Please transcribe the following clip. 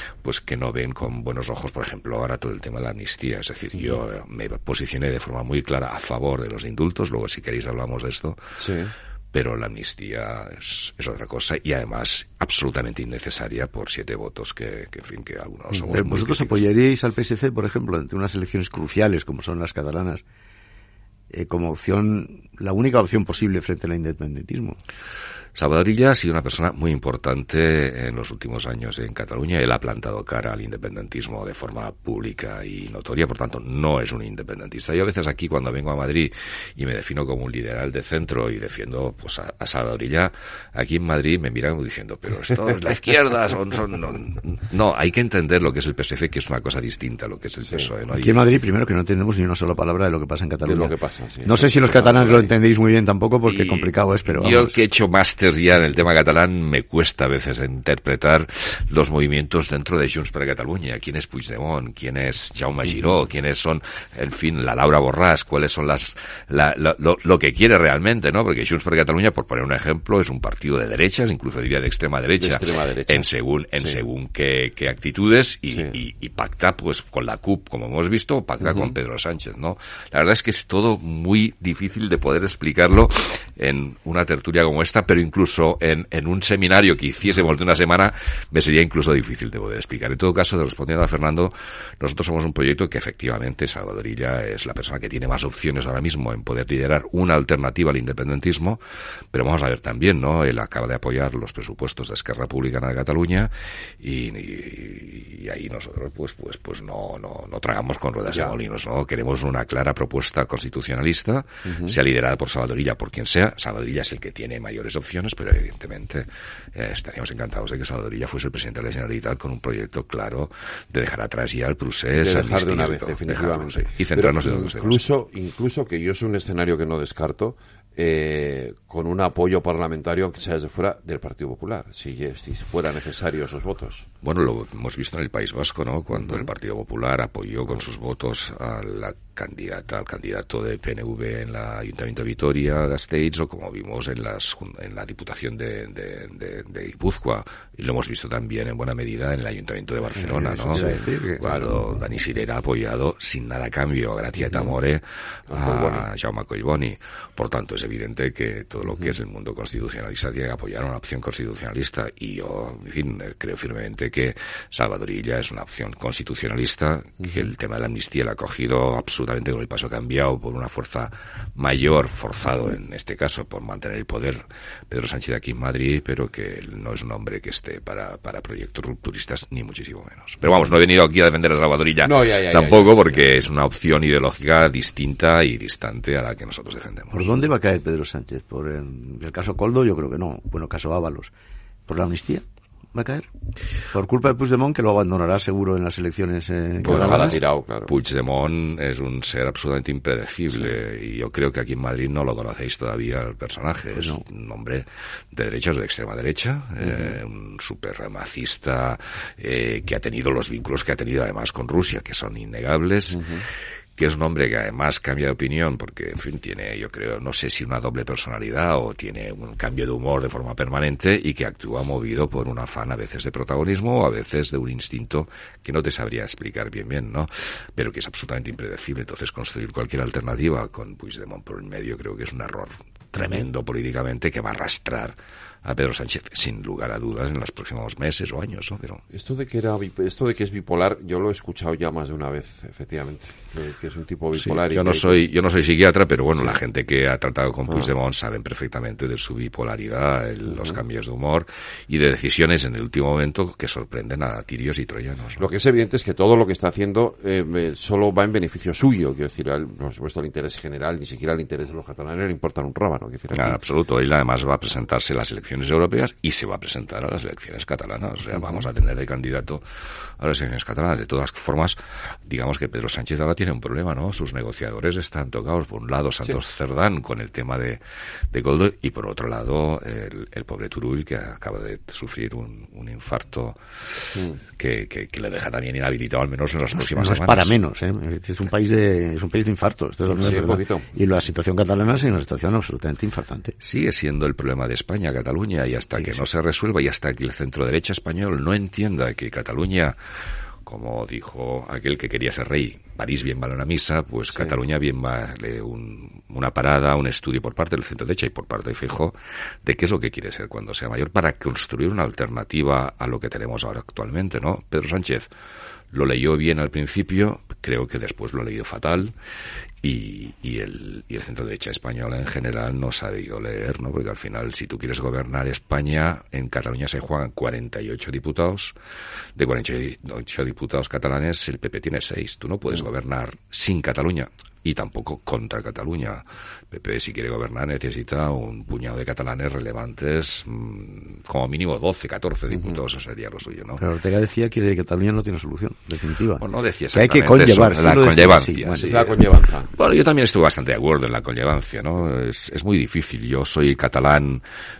pues que no ven con buenos ojos, por ejemplo, ahora todo el tema de la amnistía. Es decir, yo me posicioné de forma muy clara a favor de los indultos, luego si queréis hablamos de esto. Sí. Pero la amnistía es, otra cosa y además absolutamente innecesaria por siete votos que, en fin, que algunos somos. ¿Vosotros apoyaríais al PSC, por ejemplo, ante unas elecciones cruciales como son las catalanas, eh, como opción, la única opción posible frente al independentismo? Salvador Illa ha sido una persona muy importante en los últimos años en Cataluña. Él ha plantado cara al independentismo de forma pública y notoria, por tanto, no es un independentista. Yo a veces aquí, cuando vengo a Madrid y me defino como un liberal de centro y defiendo pues, a, Salvador Illa, aquí en Madrid me miran diciendo, pero esto es la izquierda, son, son no, hay que entender lo que es el PSC, que es una cosa distinta a lo que es el PSOE. Aquí en Madrid, primero que no entendemos ni una sola palabra de lo que pasa en Cataluña. no sé si los catalanes lo entendéis muy bien tampoco, porque complicado es, pero Yo que he hecho máster ya en el tema catalán me cuesta a veces interpretar los movimientos dentro de Junts per Cataluña. ¿Quién es Puigdemont? ¿Quién es Jaume Giró? ¿Quiénes son, en fin, la Laura Borràs? ¿Cuáles son las, lo, que quiere realmente, no? Porque Junts per Cataluña, por poner un ejemplo, es un partido de derechas, incluso diría de extrema derecha. En según, en según qué, actitudes y, pacta pues con la CUP, como hemos visto, pacta con Pedro Sánchez, ¿no? La verdad es que es todo muy difícil de poder explicarlo en una tertulia como esta, pero incluso en, en un seminario que hiciésemos de una semana, me sería incluso difícil de poder explicar. En todo caso, respondiendo a Fernando, nosotros somos un proyecto que efectivamente Salvadorilla es la persona que tiene más opciones ahora mismo en poder liderar una alternativa al independentismo, pero vamos a ver también, ¿no? Él acaba de apoyar los presupuestos de Esquerra Republicana de Cataluña y, y, ahí nosotros pues pues pues no no, no tragamos con ruedas de molinos, ¿no? Queremos una clara propuesta constitucionalista, sea liderada por Salvadorilla, por quien sea. Salvadorilla es el que tiene mayores opciones pero evidentemente eh, estaríamos encantados de que Salvador ya fuese el presidente de la Generalitat con un proyecto claro de dejar atrás ya el procés, de dejar de una vez, definitivamente. y centrarnos en los incluso, Incluso que yo es un escenario que no descarto, eh, con un apoyo parlamentario, aunque sea desde fuera, del Partido Popular, si, si fuera necesario esos votos. Bueno, lo hemos visto en el País Vasco, ¿no? Cuando el Partido Popular apoyó con sus votos a la candidata, al candidato de PNV en la Ayuntamiento de Vitoria, Gasteiz, o como vimos en, las, en la Diputación de, de, de, Guipúzqua, y lo hemos visto también en buena medida en el Ayuntamiento de Barcelona, ¿no? Cuando Dani Sirera ha apoyado sin nada a cambio, gratia et amore, a Jaume Collboni. Por tanto, es evidente que todo lo que es el mundo constitucionalista tiene que apoyar una opción constitucionalista, y yo, en fin, creo firmemente que Salvadorilla es una opción constitucionalista, que el tema de la amnistía la ha cogido absolutamente absolutamente con el paso cambiado por una fuerza mayor, forzado en este caso por mantener el poder Pedro Sánchez aquí en Madrid, pero que no es un hombre que esté para, para proyectos rupturistas, ni muchísimo menos. Pero vamos, no he venido aquí a defender a Salvadorilla no, tampoco, porque es una opción ideológica distinta y distante a la que nosotros defendemos. ¿Por dónde va a caer Pedro Sánchez? ¿Por el caso Coldo? Yo creo que no. Bueno, caso Ábalos. ¿Por la amnistía? va a caer? Por culpa de Puigdemont, que lo abandonará seguro en las elecciones eh, pues tirado, claro. Puigdemont es un ser absolutamente impredecible y yo creo que aquí en Madrid no lo conocéis todavía el personaje. Pues es un hombre de derechas o de extrema derecha, eh, un super macista eh, que ha tenido los vínculos que ha tenido además con Rusia, que son innegables que es un hombre que además cambia de opinión porque, en fin, tiene, yo creo, no sé si una doble personalidad o tiene un cambio de humor de forma permanente y que actúa movido por un afán a veces de protagonismo o a veces de un instinto que no te sabría explicar bien bien, ¿no? Pero que es absolutamente impredecible. Entonces, construir cualquier alternativa con Puigdemont por el medio creo que es un error tremendo políticamente que va a arrastrar a Pedro Sánchez sin lugar a dudas en los próximos meses o años, ¿no? Pero esto de que era esto de que es bipolar, yo lo he escuchado ya más de una vez, efectivamente, que es un tipo bipolar. yo no soy yo no soy psiquiatra, pero bueno, la gente que ha tratado con ah. Puigdemont saben perfectamente de su bipolaridad, los cambios de humor y de decisiones en el último momento que sorprenden a tirios y troyanos. Lo que es evidente es que todo lo que está haciendo eh, solo va en beneficio suyo, quiero decir, al, por supuesto el interés general, ni siquiera el interés de los catalanes le importan un rábano. ¿No? En absoluto. Él además va a presentarse a las elecciones europeas y se va a presentar a las elecciones catalanas. O sea, vamos a tener de candidato a las elecciones catalanas. De todas formas, digamos que Pedro Sánchez ahora tiene un problema, ¿no? Sus negociadores están tocados. Por un lado, Santos Cerdán con el tema de, de Goldo y por otro lado, el, pobre Turull que acaba de sufrir un, infarto que, que, le deja también inhabilitado al menos en las próximas no es para menos, ¿eh? Es un país de, es un país de infartos. y la situación catalana es una situación absolutamente infartante. Sigue siendo el problema de España, Cataluña, y hasta que no se resuelva y hasta que el centro derecha español no entienda que Cataluña como dijo aquel que quería ser rey, París bien vale una misa, pues Cataluña bien vale una parada, un estudio por parte del centro derecha y por parte de Fijo de qué es lo que quiere ser cuando sea mayor para construir una alternativa a lo que tenemos ahora actualmente, ¿no? Pedro Sánchez lo leyó bien al principio, creo que después lo ha leído fatal y, y, el, y el centro derecha española en general no ha sabido leer, ¿no? Porque al final, si tú quieres gobernar España, en Cataluña se juegan 48 diputados, de 48 diputados catalanes, el PP tiene 6. Tú no puedes mm. gobernar sin Cataluña y tampoco contra Cataluña. PP, si quiere gobernar, necesita un puñado de catalanes relevantes, mm, como mínimo 12, 14 diputados, eso sería lo suyo, ¿no? Pero Ortega decía que Cataluña no tiene solución definitiva. Bueno, no decía que hay que conllevar, la conllevancia. La conllevancia. Bueno, yo también estoy bastante de acuerdo en la conllevancia, ¿no? Es, es muy difícil. Yo soy catalán